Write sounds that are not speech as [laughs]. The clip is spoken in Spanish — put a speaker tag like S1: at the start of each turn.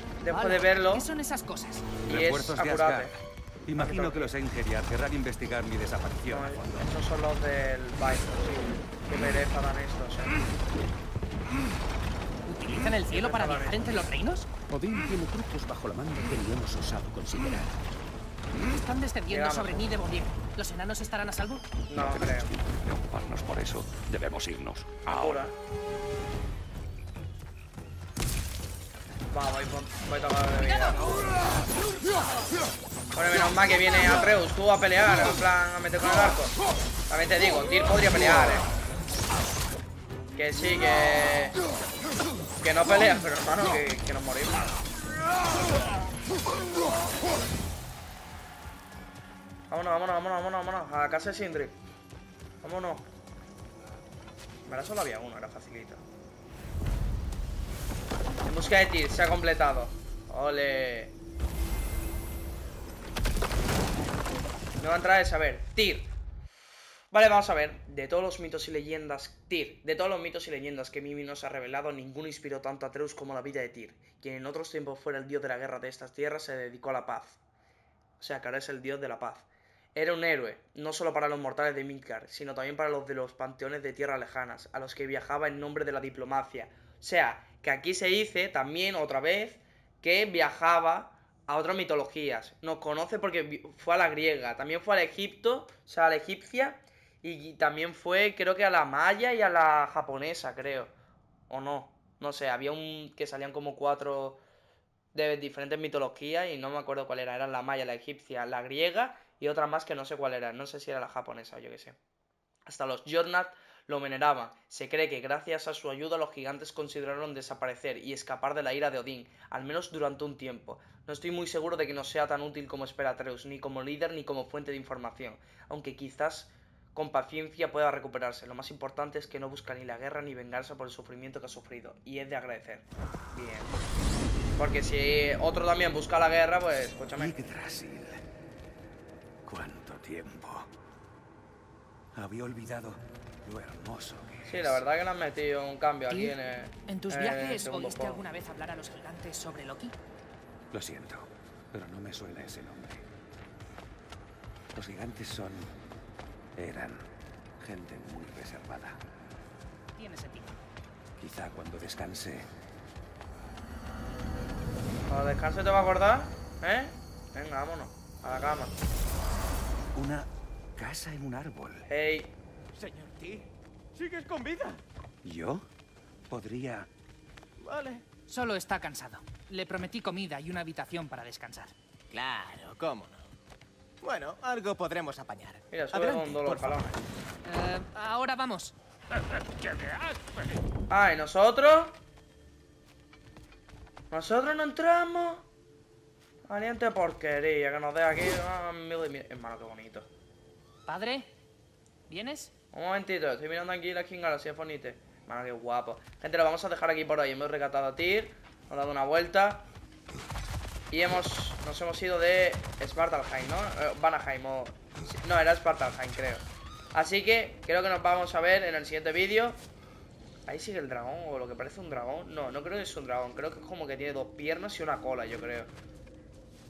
S1: después
S2: Hala,
S1: de verlo
S2: ¿Qué son esas cosas?
S1: y es
S3: Refuerzos de
S1: apurate.
S3: Asgard. Imagino que los Eingeriar querrán investigar mi desaparición.
S1: No, estos son los del Viper, sí. Qué pereza dan estos, eh.
S2: ¿Utilizan el cielo para viajar entre los reinos?
S4: Odín tiene trucos bajo la manga que ni hemos osado considerar.
S2: Están descendiendo
S1: Llegamos.
S2: sobre Nidevollir. ¿Los enanos estarán a salvo?
S1: No, creo.
S5: Preocuparnos por eso. Debemos irnos.
S1: Ahora. Va, voy, voy de vida. Bueno, menos mal que viene Atreus, tú a pelear, en plan a meter con el arco. También te digo, Tyr podría pelear, eh. Que sí, que. Que no pelea, pero hermano, que, que nos morimos. Vámonos, vámonos, vámonos, vámonos, vámonos. A casa de Sindri. Vámonos. Verdad solo había uno, era facilito. En busca de Tyr, se ha completado. Ole. Nueva entrada de saber. Tyr. Vale, vamos a ver. De todos los mitos y leyendas, Tyr. De todos los mitos y leyendas que Mimi nos ha revelado, ninguno inspiró tanto a Atreus como la vida de Tyr, quien en otros tiempos fuera el dios de la guerra de estas tierras, se dedicó a la paz. O sea, que ahora es el dios de la paz. Era un héroe, no solo para los mortales de Midgard, sino también para los de los panteones de tierras lejanas, a los que viajaba en nombre de la diplomacia. O sea, que aquí se dice también otra vez que viajaba a otras mitologías. Nos conoce porque fue a la griega, también fue al Egipto, o sea, a la egipcia, y también fue, creo que a la maya y a la japonesa, creo. O no, no sé, había un que salían como cuatro de diferentes mitologías y no me acuerdo cuál era. Eran la maya, la egipcia, la griega y otra más que no sé cuál era. No sé si era la japonesa o yo qué sé. Hasta los Jornat lo veneraban. Se cree que gracias a su ayuda los gigantes consideraron desaparecer y escapar de la ira de Odín, al menos durante un tiempo. No estoy muy seguro de que nos sea tan útil como espera Atreus, ni como líder ni como fuente de información, aunque quizás con paciencia pueda recuperarse. Lo más importante es que no busca ni la guerra ni vengarse por el sufrimiento que ha sufrido, y es de agradecer. Bien. Porque si otro también busca la guerra, pues escúchame.
S3: Yggdrasil. ¿Cuánto tiempo? Había olvidado lo hermoso que es.
S1: Sí, la verdad que le han metido un cambio aquí en el.
S2: ¿En tus
S1: en
S2: viajes oíste
S1: juego.
S2: alguna vez hablar a los gigantes sobre Loki?
S3: Lo siento, pero no me suena ese nombre. Los gigantes son... eran gente muy reservada.
S2: Tiene sentido.
S3: Quizá cuando descanse...
S1: Cuando descanse te va a acordar, ¿eh? Venga, vámonos. A la cama.
S3: Una casa en un árbol.
S1: Hey.
S6: Señor T, ¿sigues con vida?
S3: ¿Yo? Podría...
S6: Vale.
S2: Solo está cansado. Le prometí comida y una habitación para descansar.
S6: Claro, cómo no. Bueno, algo podremos apañar.
S1: Mira, sube
S6: Adelante,
S1: con los
S6: por.
S2: Eh, ahora vamos. [laughs]
S5: ¿Qué me?
S1: Ah, ¿y nosotros? ¿Nosotros no entramos? Valiente porquería, que nos deja aquí. Ah, mil y mil. Hermano, qué bonito.
S2: Padre, ¿vienes?
S1: Un momentito, estoy mirando aquí la King Galaxy Fonite. Mano, qué guapo. Gente, lo vamos a dejar aquí por hoy. Hemos recatado a Tyr, hemos dado una vuelta. Y hemos. Nos hemos ido de Svartalheim, ¿no? Eh, Vanaheim o. No, era Svartalheim, creo. Así que creo que nos vamos a ver en el siguiente vídeo. Ahí sigue el dragón, o lo que parece un dragón. No, no creo que es un dragón. Creo que es como que tiene dos piernas y una cola, yo creo.